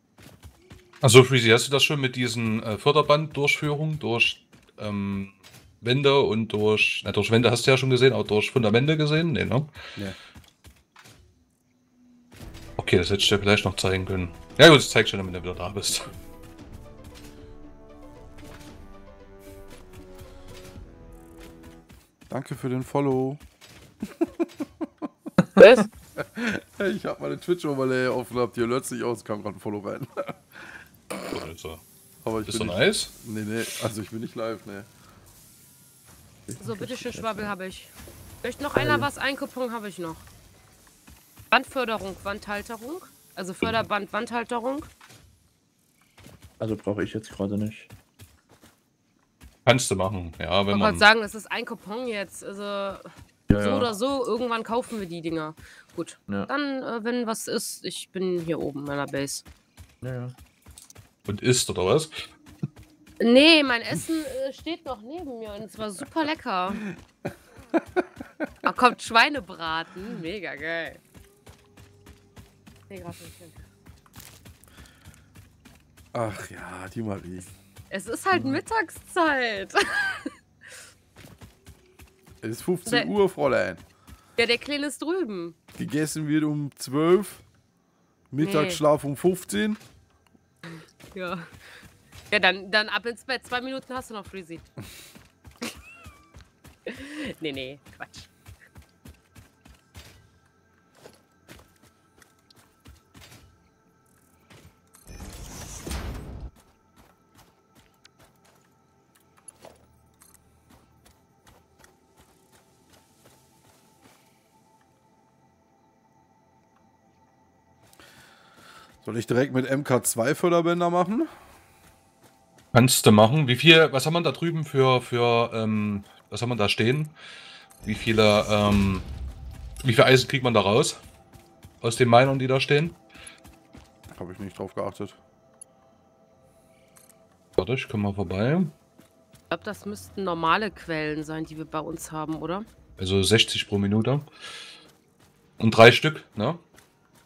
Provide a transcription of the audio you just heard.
Also Freezy, hast du das schon mit diesen äh, Förderband-Durchführungen durch ähm, Wände und durch, na, durch Wände hast du ja schon gesehen, auch durch Fundamente gesehen? Nee, ne? Nee. Okay, das hätte ich dir vielleicht noch zeigen können. Ja gut, das ich dir dann, wenn du wieder da bist. Danke für den Follow. Was? Ich habe meine Twitch-Overlay offen gehabt. Hier löst sich aus, kam gerade ein Follow rein. Also, Aber ich ist bin doch nicht, nice. Nee, nee, also ich bin nicht live, nee. So, bitteschön, Schwabbel habe ich. Möchte noch einer was? Ein Coupon habe ich noch. Wandförderung, Wandhalterung. Also Förderband, Wandhalterung. Also brauche ich jetzt gerade nicht. Kannst du machen, ja, Ich wenn wollte man. gerade sagen, es ist ein Coupon jetzt. Also Ja, so ja. oder so, irgendwann kaufen wir die Dinger. Gut. Ja. Dann, äh, wenn was ist, ich bin hier oben in meiner Base. ja, ja. Und isst oder was? Nee, mein Essen äh, steht noch neben mir und es war super lecker. Da kommt Schweinebraten. Mega geil. Nee, grad nicht hin. Ach ja, die Marie. Es ist halt Mittagszeit. Es ist 15 Uhr, Fräulein. Ja, der Kleine ist drüben. Gegessen wird um 12. Mittagsschlaf um 15. Ja. Ja, dann, dann ab ins Bett. Zwei Minuten hast du noch, Freezy. nee, nee, Quatsch. Soll ich direkt mit MK2 Förderbänder machen? Kannst du machen. Wie viel, was haben wir da drüben für, für ähm, was haben wir da stehen? Wie viele, ähm, wie viel Eisen kriegt man da raus? Aus den Minern, die da stehen? Habe ich nicht drauf geachtet. Warte, ich komme mal vorbei. Ich glaube, das müssten normale Quellen sein, die wir bei uns haben, oder? Also 60 pro Minute. Und drei Stück, ne?